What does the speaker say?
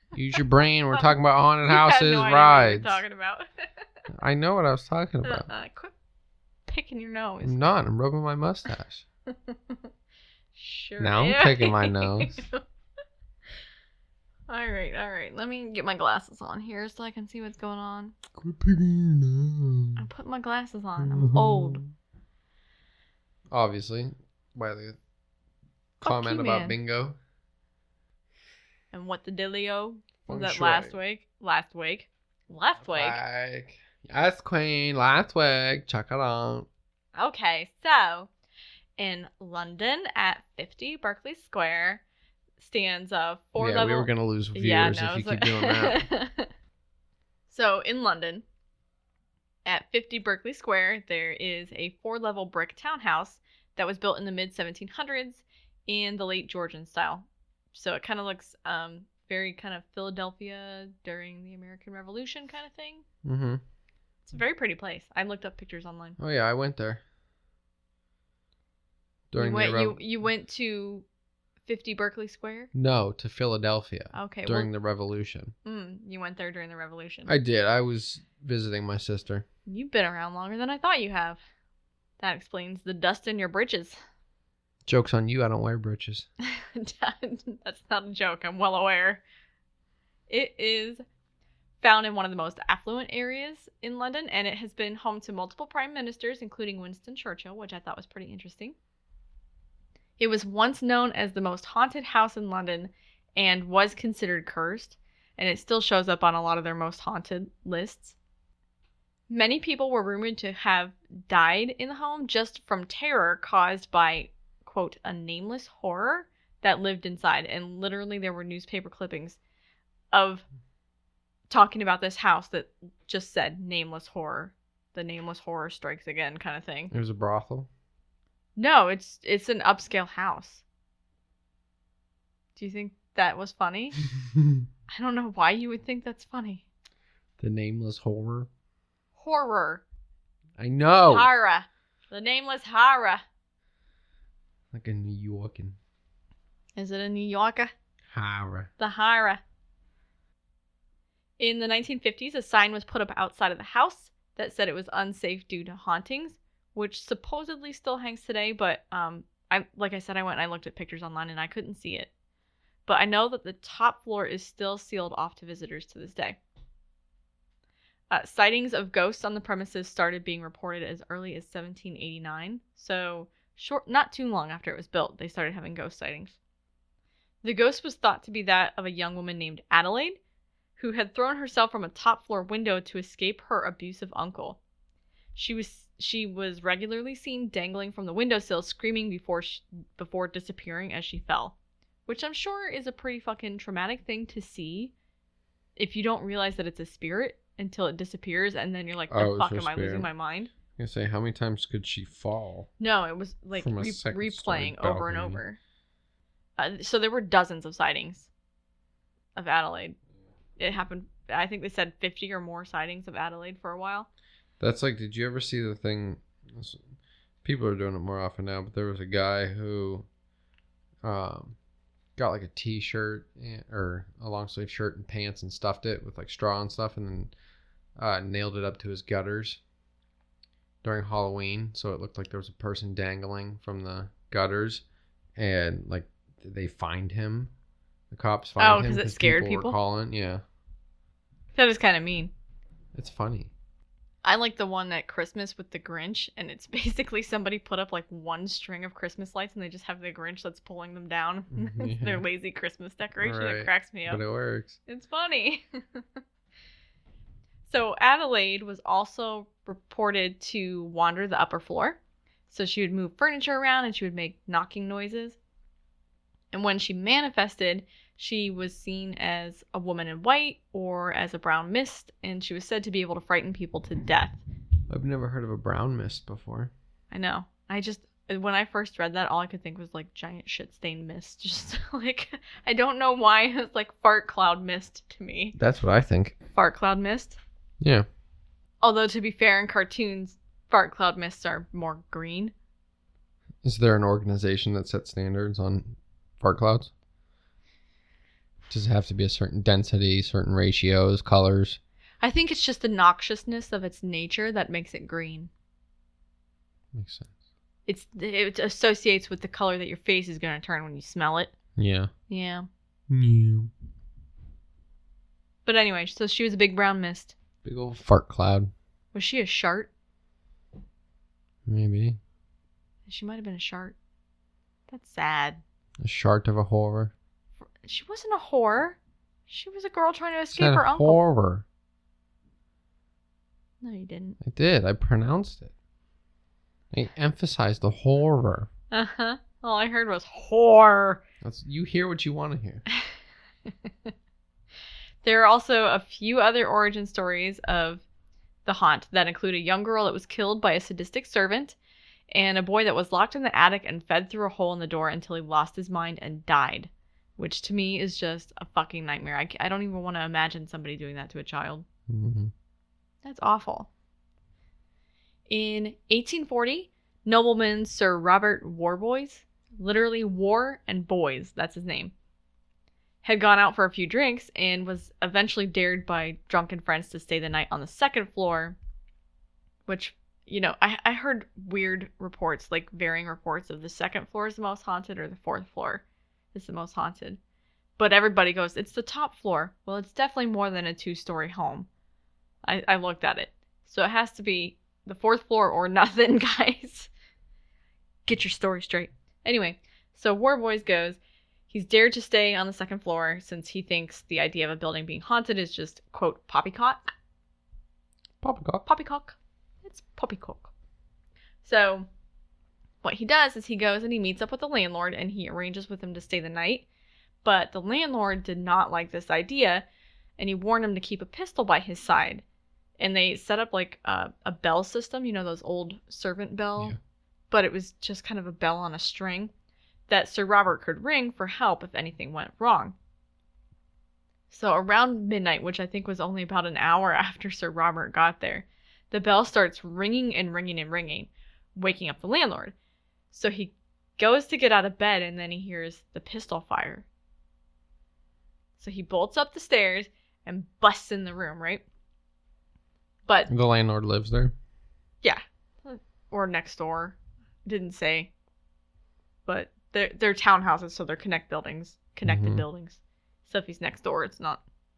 Use your brain. We're talking about haunted You had houses, no idea what you were rides. talking about. I know what I was talking about. uh-uh. Quit picking your nose. I'm not. I'm rubbing my mustache. sure. Now I'm am. picking my nose. all right, all right. Let me get my glasses on here so I can see what's going on. Quit picking I put my glasses on. Mm-hmm. I'm old. Obviously, by the Fuck comment you, about man. bingo. And what the dealio? Was Feng that shui. last week? Last week? Last week? Like, yes, queen. Last week. Check it out. Okay, so in London at 50 Berkeley Square stands a four yeah, level. we were gonna lose viewers if you it's keep doing that. so in London, at 50 Berkeley Square, there is a four level brick townhouse that was built in the mid 1700s in the late Georgian style. So it kind of looks um, very kind of Philadelphia during the American Revolution kind of thing. Mm-hmm. It's a very pretty place. I looked up pictures online. Oh yeah, I went there during you went, the rev- you, you went to 50 Berkeley Square? no to Philadelphia Okay. during well, the Revolution. mm, you went there during the Revolution. I did. I was visiting my sister. You've been around longer than I thought you have. That explains the dust in your britches. Jokes on you. I don't wear britches. That's not a joke, I'm well aware. It is found in one of the most affluent areas in London, and it has been home to multiple prime ministers, including Winston Churchill, which I thought was pretty interesting. It was once known as the most haunted house in London and was considered cursed, and it still shows up on a lot of their most haunted lists. Many people were rumored to have died in the home just from terror caused by, quote, a nameless horror that lived inside. And literally, there were newspaper clippings of talking about this house that just said nameless horror. The nameless horror strikes again, kind of thing. It was a brothel. No, it's it's an upscale house. Do you think that was funny? the I don't know why you would think that's funny. nameless horror. Horror. I know. Horror. The nameless horror. Like a New York and Is it a New Yorker? horror. The Hira. In the 1950s, a sign was put up outside of the house that said it was unsafe due to hauntings, which supposedly still hangs today. But um, I like I said, I went and I looked at pictures online and I couldn't see it. But I know that the top floor is still sealed off to visitors to this day. Uh, sightings of ghosts on the premises started being reported as early as 1789, so short, not too long after it was built, they started having ghost sightings. The ghost was thought to be that of a young woman named Adelaide, who had thrown herself from a top floor window to escape her abusive uncle. She was she was regularly seen dangling from the windowsill, screaming before sh before disappearing as she fell, which I'm sure is a pretty fucking traumatic thing to see. If you don't realize that it's a spirit until it disappears, and then you're like, "The Oh, it's fuck her am I losing spirit. my mind?" I was gonna say, how many times could she fall? No, it was like From a re- second story replaying over and balcony. over. Uh, so there were dozens of sightings of Adelaide. It happened. I think they said fifty or more sightings of Adelaide for a while. That's like, did you ever see the thing? this- People are doing it more often now, but there was a guy who, um, got like a t-shirt and, or a long sleeve shirt and pants and stuffed it with like straw and stuff and then uh, nailed it up to his gutters during Halloween so it looked like there was a person dangling from the gutters and like they find him the cops find Oh, him 'cause it scared were people? calling yeah That is kind of mean. it's funny I like the one that Christmas with the Grinch, and it's basically somebody put up like one string of Christmas lights, and they just have the Grinch that's pulling them down. it's their Mm-hmm. Yeah. lazy Christmas decoration. It Right. cracks me up. but it works It's funny. so Adelaide was also reported to wander the upper floor. So she would move furniture around and she would make knocking noises. And when she manifested, she was seen as a woman in white or as a brown mist, and she was said to be able to frighten people to death. I've never heard of a brown mist before I know. I just when I first read that, all I could think was like giant shit stained mist. Just like I don't know why it's like fart cloud mist to me. that's what I think Fart cloud mist. yeah Although to be fair, in cartoons, fart cloud mists are more green. Is there an organization that sets standards on fart clouds? Does it have to be a certain density, certain ratios, colors? I think it's just the noxiousness of its nature that makes it green. Makes sense. It's it associates with the color that your face is going to turn when you smell it. Yeah. Yeah. yeah. But anyway, so she was a big brown mist. Big old fart cloud, Was she a shart? maybe. She might have been a shart. That's sad. A shart of a horror. She wasn't a whore. She was a girl trying to It's escape not her a uncle. horror. No, you didn't. I did. I pronounced it. I emphasized the horror. Uh huh. All I heard was whore. That's you hear what you want to hear. There are also a few other origin stories of the haunt that include a young girl that was killed by a sadistic servant and a boy that was locked in the attic and fed through a hole in the door until he lost his mind and died, which to me is just a fucking nightmare. I, ca- I don't even want to imagine somebody doing that to a child. Mhm. That's awful. In 1840, nobleman Sir Robert Warboys, literally War and Boys, that's his name, had gone out for a few drinks and was eventually dared by drunken friends to stay the night on the second floor, which, you know, I, I heard weird reports, like varying reports of the second floor is the most haunted or the fourth floor is the most haunted. But everybody goes, it's the top floor. Well, it's definitely more than a two story home. I, I looked at it. So it has to be the fourth floor or nothing, guys. Get your story straight. Anyway, so War Boys goes. He's dared to stay on the second floor since he thinks the idea of a building being haunted is just, quote, poppycock. Poppycock. Poppycock. It's poppycock. So what he does is he goes and he meets up with the landlord and he arranges with him to stay the night. But the landlord did not like this idea and he warned him to keep a pistol by his side. And they set up like a, a bell system, you know, those old servant bell, Yeah. but it was just kind of a bell on a string that Sir Robert could ring for help if anything went wrong. So around midnight, which I think was only about an hour after Sir Robert got there, the bell starts ringing and ringing and ringing, waking up the landlord. So he goes to get out of bed and then he hears the pistol fire. So he bolts up the stairs and busts in the room, right? But The landlord lives there. or next door, didn't say. But they're they're townhouses, so they're connect buildings, connected Mhm. buildings. So if he's next door, it's not